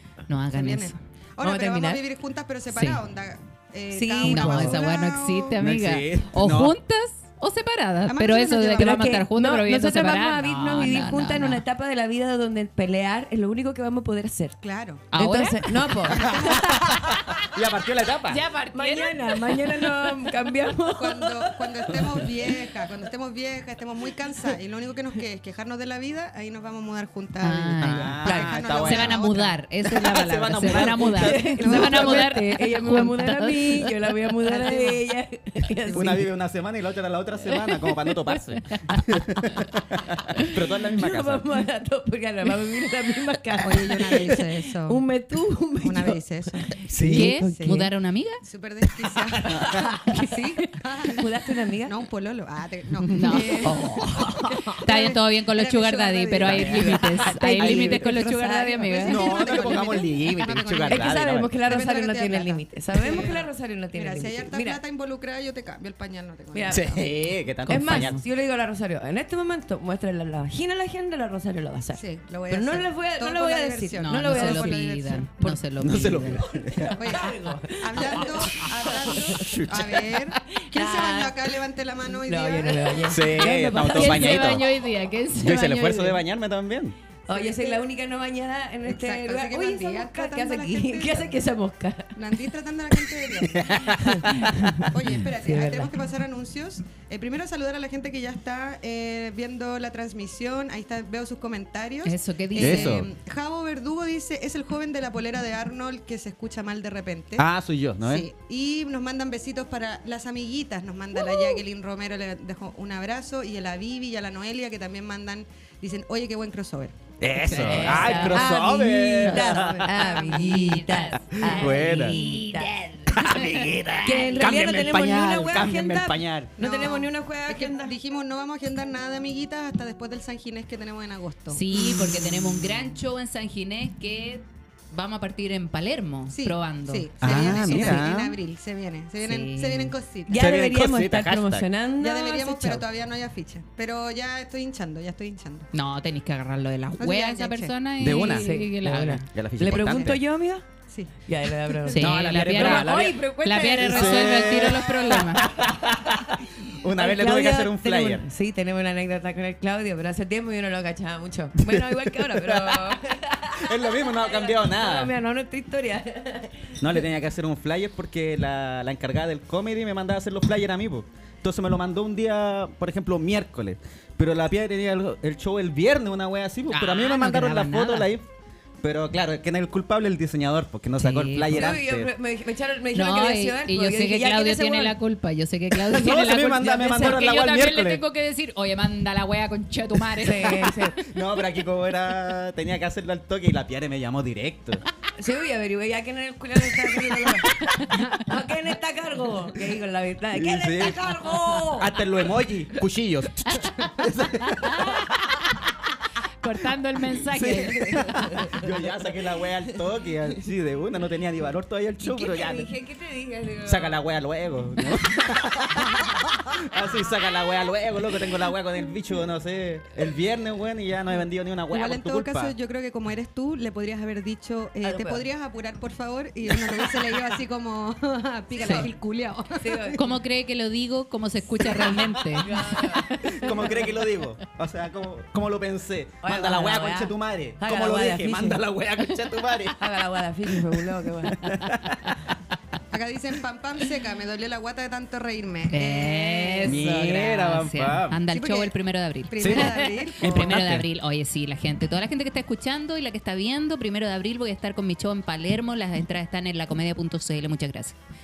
No Se hagan vienen. eso. Ahora, ¿Vamos a pero vamos a terminar? vivir juntas, pero separadas, onda. Eh, Sí, cada una no, por su pues, esa weá no lado. existe, No amiga. existe, O no. juntas o separadas. Además, Pero yo no eso de llevo- que Pero vamos a que estar juntas, no, pero viviendo Nosotros vamos a separadas. vivir, no, nos vivir no, juntas en no. una etapa de la vida donde pelear es lo único que vamos a poder hacer. Claro. ¿Ahora? Entonces, no, pues. Ya partió la etapa. ya partieron. mañana, mañana nos cambiamos. Cuando, cuando estemos viejas, cuando estemos viejas, estemos muy cansadas y lo único que nos queda es quejarnos de la vida, ahí nos vamos a mudar juntas. a vivir. Ah, Para está dejarnos la bueno. Se una van a la otra. mudar, esa es la palabra. se, van a mudar. mudar. se van a mudar. Ella me va a mudar a mí, yo la voy a mudar a ella. Y así. Una vive una semana y la otra la otra semana, como para no toparse. Pero todas en la misma No casa. vamos a to- porque ahora vamos a vivir en la misma casa. Oye, yo una vez hice eso. un mes tú, un mes Una yo. vez hice eso. ¿Qué? Sí. ¿Mudar a una amiga? Súper desquiciada. ¿Sí? ¿Mudaste una amiga? No, un pololo. Ah, te- no. No. Eh, Está bien, todo bien con los Era mi sugar sugar daddy, daddy. pero hay límites. Hay Hay límites límites. con los sugar daddy, Rosario, amiga. pues, No, no le pongamos el No límite, me el sugar acuerdo. es que daddy, sabemos no que la Depende de Rosario la no tiene cantidad de límite. Sabemos que la Rosario no tiene Mira, si hay límite. harta Mira, plata involucrada, yo te cambio el pañal, no te cambio. Mira, me- Sí, que tanto es más, pañal. si yo le digo a la Rosario, en este momento muéstrale la vagina a la gente, la Rosario lo va a hacer. Sí, lo voy a Pero no hacer. les voy a, Todo no lo por voy a la decir, diversión. no, No, lo voy a se lo por la decir. pidan. diversión. No se lo No se lo pidan. Oye, hablando, hablando, a ver, ¿quién se bañó acá? Levante la mano hoy No, día. yo no me bañé. Sí, Yo no me bañé. ¿Quién se estamos todos bañaditos. bañó hoy día? ¿Quién se Yo hice el bañó esfuerzo hoy de día? bañarme también. Oh, yo soy la única no bañada en este Exacto, lugar. así que Oye, no esa digas mosca, ¿qué hace tratando a la aquí? gente. ¿Qué hace aquí esa mosca? No andís tratando a la gente de Dios. Oye, espérate, Sí, es ahí verdad. tenemos que pasar anuncios. Eh, primero saludar a la gente que ya está eh, viendo la transmisión. Ahí está, veo sus comentarios. Eso, ¿qué Eh, dice? Eso. Javo Verdugo dice, es el joven de la polera de Arnold que se escucha mal de repente. Ah, soy yo, ¿no Sí, y nos mandan besitos para las amiguitas. Nos manda la Jacqueline Romero, le dejo un abrazo. Y a la Vivi y a la Noelia, que también mandan, dicen, oye, qué buen crossover. es? Eso. Esa. ¡Ay, crossover! Amiguitas, amiguitas, Buena. amiguitas. Amiguita. Que en realidad Cámbienme no el tenemos ni una pañal, hueá cámbienme el agenda. pañal. No tenemos ni una juega Es que agenda. dijimos, no vamos a agendar nada de amiguitas hasta después del San Ginés que tenemos en agosto. Sí, porque tenemos un gran show en San Ginés que vamos a partir en Palermo Sí, probando. Sí, se Ah, viene, se mira. viene en abril, se viene, se vienen, Sí. se vienen cositas. Ya Se vienen deberíamos cositas, estar hashtag. promocionando. Ya deberíamos, ese pero show. todavía no hay aficha. Pero ya estoy hinchando, ya estoy hinchando. No, tenéis que agarrarlo de las No, hueas ya, a esa ya, persona y, De una. y Sí, que de la una. haga. Ya la ficha ¿Le importante. pregunto yo, amiga? Sí. Ya, le voy a preguntar. Sí, No, la la, Piara- Piara- pero- oye, pero cuéntame. la Piara Sí. resuelve al tiro los problemas. Una Al vez le tuve que Claudio hacer un tenemos- flyer. sí, tenemos una anécdota con el Claudio, pero hace tiempo yo no lo cachaba mucho. Bueno, igual que ahora, pero. Es lo mismo, no ha cambiado No, nada. mira, no nuestra historia. No, le tenía que hacer un flyer porque la, la encargada del comedy me mandaba a hacer los flyers a mí, po. Entonces me lo mandó un día, por ejemplo, miércoles. Pero la piedra tenía el, el show el viernes, una wea así, po. Pero a mí Ah, me no mandaron la quedaba foto, nada. la inf- Pero claro, es que no es el culpable el diseñador, porque no sacó Sí, el flyer No, yo, me, antes. me, echaron, me dijeron que No, había y, sido él, y yo porque sé que dije, ya, ¿quién Claudio es ese tiene weón? la culpa. Yo sé que Claudio No, tiene si la me culpa. manda- me Porque mandaron yo la wea el también le miércoles. tengo que decir, oye, manda la wea con tu madre. Sí, sí. No, pero aquí como era, tenía que hacerlo al toque y la piedra me llamó directo. Sí, voy a averiguar ya quién era el culiado que estaba haciendo la weá. No, quién está está a cargo? Que ahí con la ventana. ¿Quién Sí. está a cargo? Hasta en los emoji, cuchillos. Cortando el mensaje. Sí. Yo ya saqué la wea al toque, así de una, no tenía ni valor todavía el ¿Y show, ¿Qué pero te ya. dije? ¿Qué te dije? Digo, Saca la wea luego, ¿no? Así saca la wea luego, loco, tengo la wea con el bicho, no sé, el viernes, weón, y ya no he vendido ni una wea Igual por en tu todo culpa. caso, yo creo que como eres tú, le podrías haber dicho, eh, Ah, no te puedo. podrías apurar, por favor, y uno lo se le iba así como, pícale Sí. el culiao. digo, ¿Cómo cree que lo digo? ¿Cómo se escucha realmente? ¿Cómo cree que lo digo? O sea, ¿cómo, cómo lo pensé? Oye, Manda la manda wea, la wea. concha tu madre. Haga ¿Cómo la lo wea, dije? fijo. Manda la wea, concha tu madre. Haga la guada fichi, fue culo, qué bueno. Acá dicen, pam, pam, seca, me dolió la guata de tanto reírme. Eh. Eso, Mira, pam, gracias. pam. Anda Sí, el show porque- el primero de abril. Eh, Primero Sí. de abril. El po. primer- Primero de Importante. abril, oye sí, la gente, toda la gente que está escuchando y la que está viendo, primero de abril voy a estar con mi show en Palermo, las entradas están en lacomedia.cl, muchas gracias.